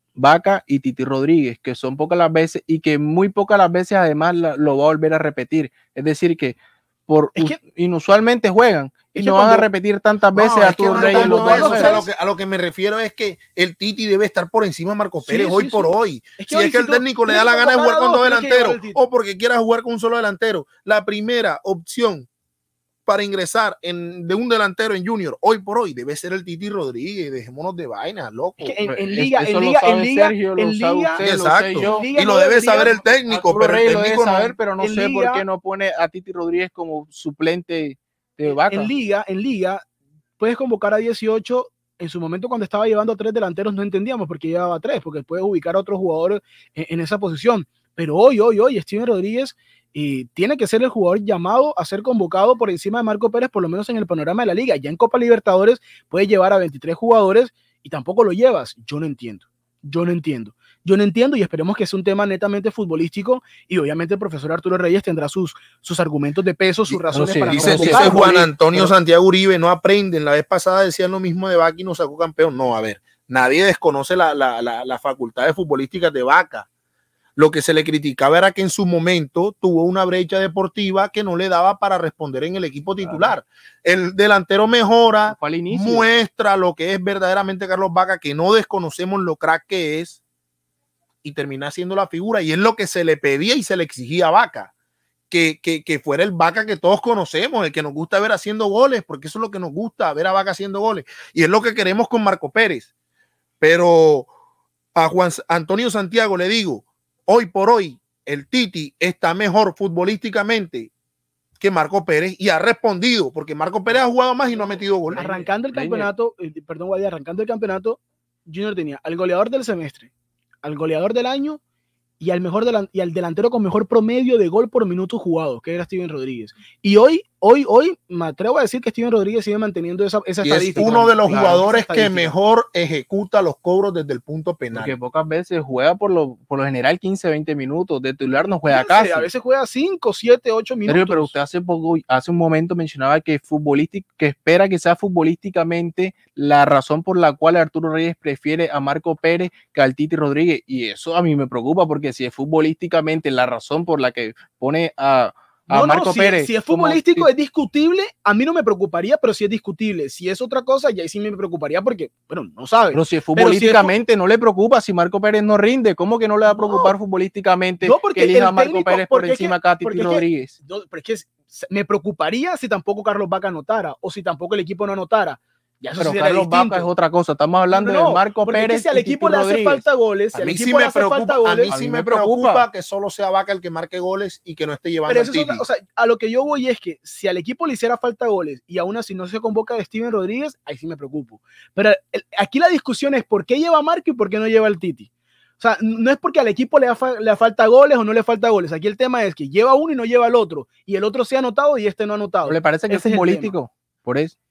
Vaca y Titi Rodríguez, que son pocas las veces y que muy pocas las veces además lo va a volver a repetir. Es decir, que por inusualmente juegan y no van a repetir tantas veces a tu Reyes. a, lo que, a lo que me refiero es que el Titi debe estar por encima de Marco Pérez hoy por hoy. si es que el técnico le da la gana de jugar con dos delanteros o porque quiera jugar con un solo delantero, la primera opción para ingresar en, de un delantero en Junior hoy por hoy debe ser el Titi Rodríguez. Dejémonos de vainas, loco. en, liga, en liga, en liga, en liga, exacto. y lo debe saber el técnico, pero el técnico saber, pero no sé por qué no pone a Titi Rodríguez como suplente de Vaca. En liga, en liga, puedes convocar a 18 en su momento cuando estaba llevando a tres delanteros no entendíamos por qué llevaba tres, porque puedes ubicar a otro jugador en, en, esa posición. Pero hoy, hoy, hoy, Steven Rodríguez y tiene que ser el jugador llamado a ser convocado por encima de Marco Pérez, por lo menos en el panorama de la liga. Ya en Copa Libertadores puede llevar a 23 jugadores y tampoco lo llevas. Yo no entiendo. Yo no entiendo. Yo no entiendo y esperemos que sea un tema netamente futbolístico y obviamente el profesor Arturo Reyes tendrá sus, sus argumentos de peso, sus razones para dice, dice Juan Antonio Santiago Uribe, no aprenden. La vez pasada decían lo mismo de Vaca y nos sacó campeón. No, a ver, nadie desconoce la, la, la, la facultad de futbolísticas de Vaca lo que se le criticaba era que en su momento tuvo una brecha deportiva que no le daba para responder en el equipo titular. El delantero mejora, muestra lo que es verdaderamente Carlos Vaca, que no desconocemos lo crack que es, y termina siendo la figura. Y es lo que se le pedía y se le exigía a Vaca. Que, que, que, fuera el Vaca que todos conocemos, el que nos gusta ver haciendo goles, porque eso es lo que nos gusta, ver a Vaca haciendo goles. Y es lo que queremos con Marco Pérez. Pero a Juan Antonio Santiago le digo, hoy por hoy el Titi está mejor futbolísticamente que Marco Pérez y ha respondido, porque Marco Pérez ha jugado más y no ha metido goles. Arrancando el campeonato, eh, perdón, Guadía, arrancando el campeonato, Junior tenía al goleador del semestre, al goleador del año y al mejor delan- y al delantero con mejor promedio de gol por minuto jugado, que era Steven Rodríguez. Y hoy, hoy, hoy, me atrevo a decir que Steven Rodríguez sigue manteniendo esa, esa Y es estadística. uno de los Claro, jugadores que mejor ejecuta los cobros desde el punto penal. Porque pocas veces juega por lo, por lo general 15, 20 minutos. De titular no juega 15, casi. A veces juega 5, 7, 8 minutos. Sergio, pero usted hace poco, hace un momento mencionaba que futbolístic, que espera que sea futbolísticamente la razón por la cual Arturo Reyes prefiere a Marco Pérez que al Titi Rodríguez. Y eso a mí me preocupa porque si es futbolísticamente la razón por la que pone a, a No, no, Marco si, Pérez. si es como futbolístico, tit- es discutible. A mí no me preocuparía, pero si es discutible. Si es otra cosa, ya ahí sí me preocuparía porque, bueno, no sabe. Pero si es Pero si es futbolísticamente no le preocupa si Marco Pérez no rinde. ¿Cómo que no le va a No. preocupar futbolísticamente No, porque que elija el a Marco técnico- Pérez por que- encima que a Titi es que- Rodríguez? No, pero es que me preocuparía si tampoco Carlos Vaca anotara o si tampoco el equipo no anotara. Ya eso Pero sería Carlos distinto. Vaca es otra cosa. Estamos hablando No, no, de Marco porque es que Pérez. si al equipo le hace falta goles, si a al mí equipo sí le me hace preocupa, falta a mí goles, a sí mí me me preocupa preocupa que solo sea Vaca el que marque goles y que no esté llevando pero eso es otra- o sea, a lo que yo voy es que si al equipo le hiciera falta goles y aún así no se convoca a Steven Rodríguez, ahí sí me preocupo. Pero el- aquí la discusión es por qué lleva a Marco y por qué no lleva al Titi. O sea, no es porque al equipo le, fa- le falta goles o no le falta goles. Aquí el tema es que lleva uno y no lleva al otro. Y el otro se ha anotado y este no ha anotado. ¿No le parece que es Ese es el futbolístico? Por eso.